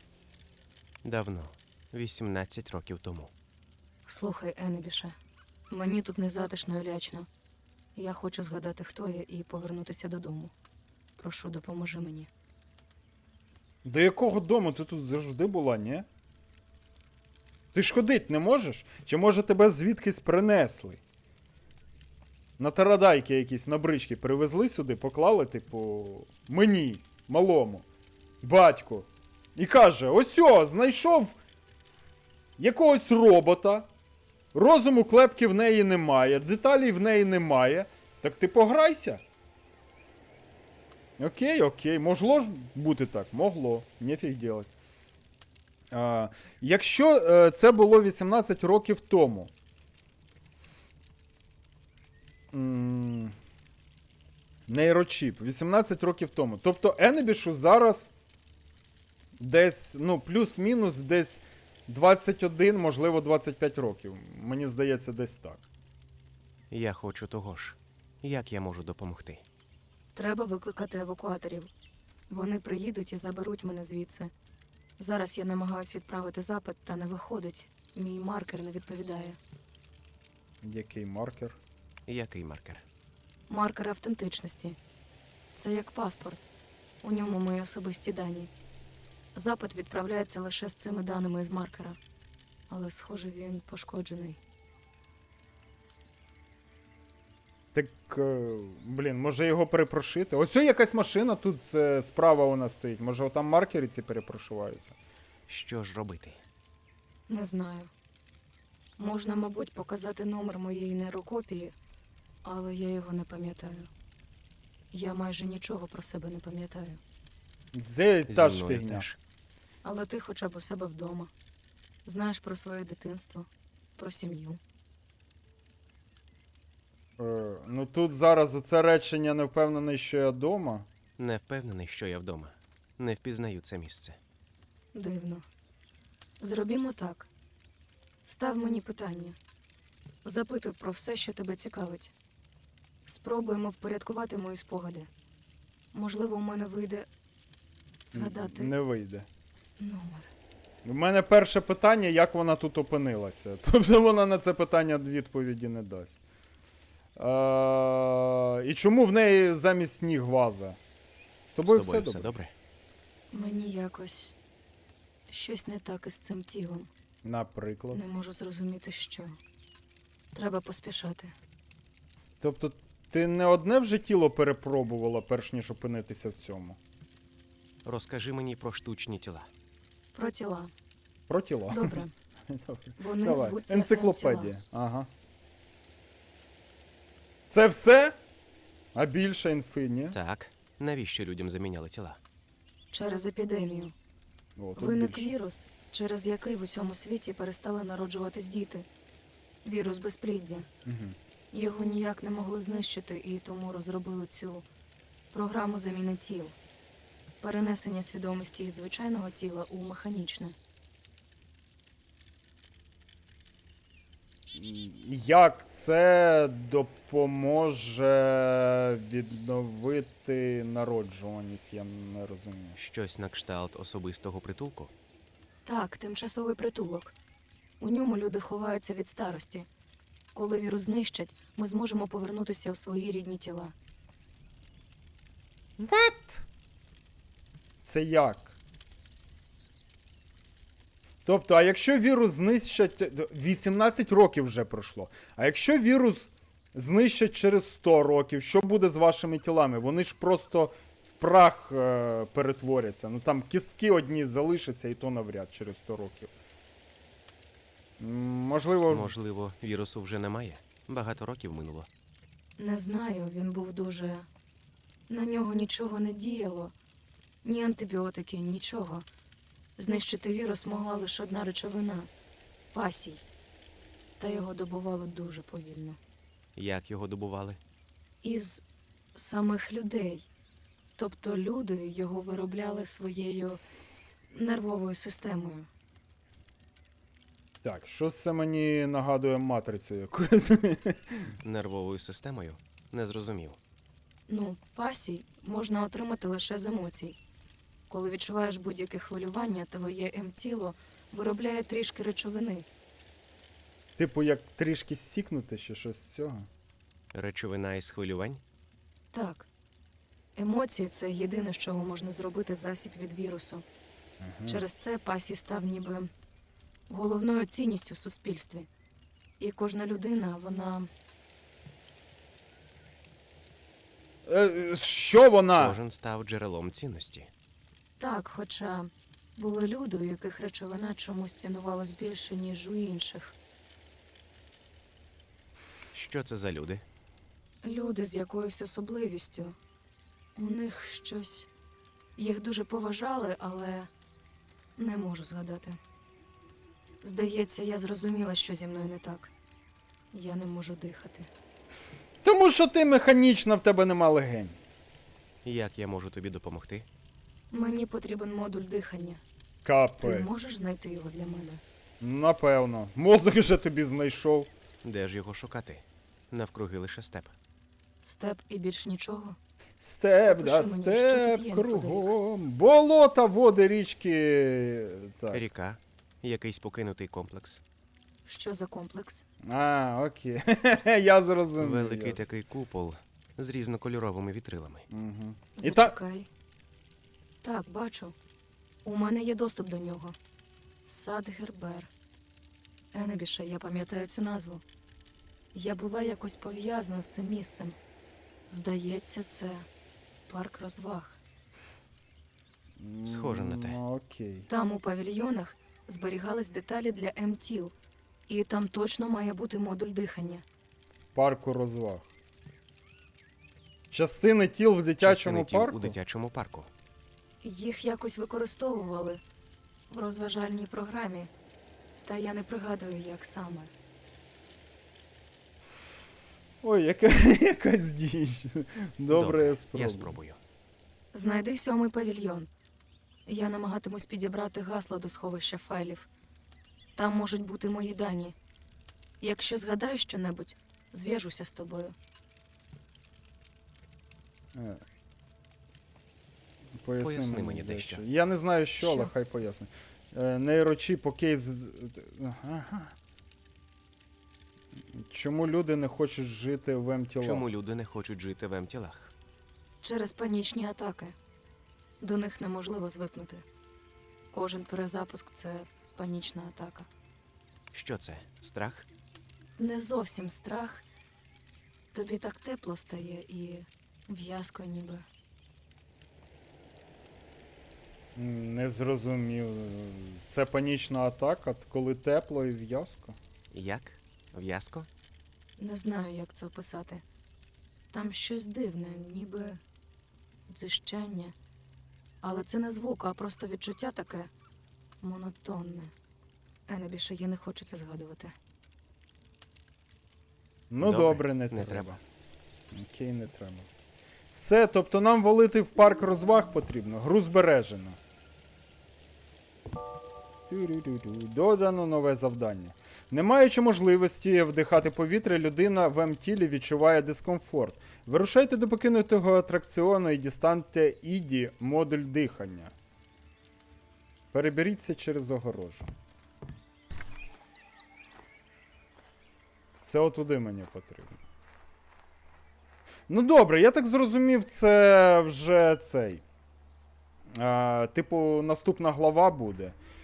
Давно, 18 років тому. Слухай, Енебіше, мені тут незатишно і лячно. Я хочу згадати, хто я, і повернутися додому. Прошу, допоможи мені. До якого дому ти тут завжди була, ні? Ти ж ходить не можеш? Чи може тебе звідкись принесли? На тарадайки якісь на брички привезли сюди, поклали, типу, мені, малому, батьку. І каже: ось знайшов якогось робота. Розуму клепки в неї немає, деталей в неї немає. Так ти пограйся. Окей, окей, могло ж бути так, могло, нефіг делать. А, якщо е, це було 18 років тому. Нейрочіп, 18 років тому. Тобто Енебішу зараз десь, ну, плюс-мінус десь 21, можливо, 25 років. Мені здається, десь так. Я хочу того ж. Як я можу допомогти? Треба викликати евакуаторів. Вони приїдуть і заберуть мене звідси. Зараз я намагаюсь відправити запит, та не виходить. Мій маркер не відповідає. Який маркер? Який маркер? Маркер автентичності. Це як паспорт. У ньому мої особисті дані. Запит відправляється лише з цими даними з маркера. Але, схоже, він пошкоджений. Так, е, блін, може його перепрошити? Ось якась машина тут е, справа у нас стоїть. Може там маркери ці перепрошиваються. Що ж робити? Не знаю. Можна, мабуть, показати номер моєї нейрокопії, але я його не пам'ятаю. Я майже нічого про себе не пам'ятаю. Це та ж мною фігня. теж. Але ти хоча б у себе вдома. Знаєш про своє дитинство, про сім'ю. Е, ну тут зараз оце речення не впевнений, що я вдома. Не впевнений, що я вдома. Не впізнаю це місце. Дивно. Зробімо так. Став мені питання. Запитуй про все, що тебе цікавить. Спробуємо впорядкувати мої спогади. Можливо, у мене вийде згадати Не вийде. номер. У мене перше питання, як вона тут опинилася. Тобто вона на це питання відповіді не дасть. Е, і чому в неї замість ніг ваза? З З тобою, тобою все все добре? добре? Мені якось щось не так із цим тілом. Наприклад. Не можу зрозуміти, що. Треба поспішати. Тобто, ти не одне вже тіло перепробувала, перш ніж опинитися в цьому. Розкажи мені про штучні тіла. Про тіла. Про тіло. Добре. Добре. Вони Давай. звуться Енциклопедія. Ага. Це все? А більше інфи, ні? Так. Навіщо людям заміняли тіла? Через епідемію. О, тут Виник більше. вірус, через який в усьому світі перестали народжуватись діти. Вірус безпліддя. Мгм. Його ніяк не могли знищити і тому розробили цю програму заміни тіл. Перенесення свідомості із звичайного тіла у механічне. Як це допоможе відновити народжуваність, я не розумію. Щось на кшталт особистого притулку? Так, тимчасовий притулок. У ньому люди ховаються від старості. Коли вірус знищать, ми зможемо повернутися у свої рідні тіла. What? Це як? Тобто, а якщо вірус знищать. 18 років вже пройшло. А якщо вірус знищать через 100 років, що буде з вашими тілами? Вони ж просто в прах е, перетворяться. Ну там кістки одні залишаться, і то навряд через 100 років. Можливо, Можливо, вірусу вже немає. Багато років минуло. Не знаю, він був дуже. На нього нічого не діяло. Ні антибіотики, нічого. Знищити вірус могла лише одна речовина пасій. Та його добувало дуже повільно. Як його добували? Із самих людей. Тобто люди його виробляли своєю нервовою системою. так, що це мені нагадує матрицю якусь. Нервовою системою? Не зрозумів. Ну, пасій можна отримати лише з емоцій. Коли відчуваєш будь-яке хвилювання, твоє М-тіло виробляє трішки речовини. Типу, як трішки сікнути чи щось з цього. Речовина із хвилювань? Так. Емоції це єдине, з чого можна зробити засіб від вірусу. Через це пасі став ніби головною цінністю в суспільстві. І кожна людина, вона Е, е, що вона? Кожен став джерелом цінності. Так, хоча були люди, у яких речовина чомусь цінувалась більше, ніж у інших. Що це за люди? Люди з якоюсь особливістю. У них щось. Їх дуже поважали, але не можу згадати. Здається, я зрозуміла, що зі мною не так. Я не можу дихати. Тому що ти механічна, в тебе нема легень. Як я можу тобі допомогти? Мені потрібен модуль дихання. Ти можеш знайти його для мене? Напевно. Мозок же тобі знайшов. Де ж його шукати? Навкруги лише степ. Степ і більш нічого. Степ, Напиши да, мені, що степ, тут є кругом. Болота, води, річки. Так. Ріка, якийсь покинутий комплекс. Що за комплекс? А, окей. Я зрозумів. Великий ясно. такий купол з різнокольоровими вітрилами. Мгм. І так. Зачекай. Так, бачу. У мене є доступ до нього. Сад Гербер. Енебіше, я пам'ятаю цю назву. Я була якось пов'язана з цим місцем. Здається, це парк розваг. Схоже на те. Ну, окей. Там у павільйонах зберігались деталі для М-тіл. І там точно має бути модуль дихання. Парку розваг. Частини тіл в дитячому Частини тіл парку. у дитячому парку. Їх якось використовували в розважальній програмі. Та я не пригадую, як саме. Ой, яка, якась діч. Добре, я спробую. Я спробую. Знайди сьомий павільйон. Я намагатимусь підібрати гасло до сховища файлів. Там можуть бути мої дані. Якщо згадаю щонебудь, зв'яжуся з тобою. Е. Поясни, Поясни мені, дещо. дещо. Я не знаю, що, але хай поясни. Е, нейрочіп, окей. з- Ага. Чому люди не хочуть жити в МТЛ? Чому люди не хочуть жити в М-тілах? Через панічні атаки. До них неможливо звикнути. Кожен перезапуск це панічна атака. Що це? Страх? Не зовсім страх. Тобі так тепло стає і в'язко ніби. М, Не зрозумів. Це панічна атака, коли тепло і в'язко. Як? В'язко? Не знаю, як це описати. Там щось дивне, ніби дзищання. Але це не звук, а просто відчуття таке монотонне. Ене більше я не хочу це згадувати. Ну Добре, добре, не, не треба. треба. Окей, не треба. Все, тобто нам валити в парк розваг потрібно. Гру збережено. Додано нове завдання. Не маючи можливості вдихати повітря, людина в М-тілі відчуває дискомфорт. Вирушайте до покинутого атракціону і дістаньте іді модуль дихання. Переберіться через огорожу. Це отуди мені потрібно. Ну добре, я так зрозумів, це вже цей. А, типу, наступна глава буде.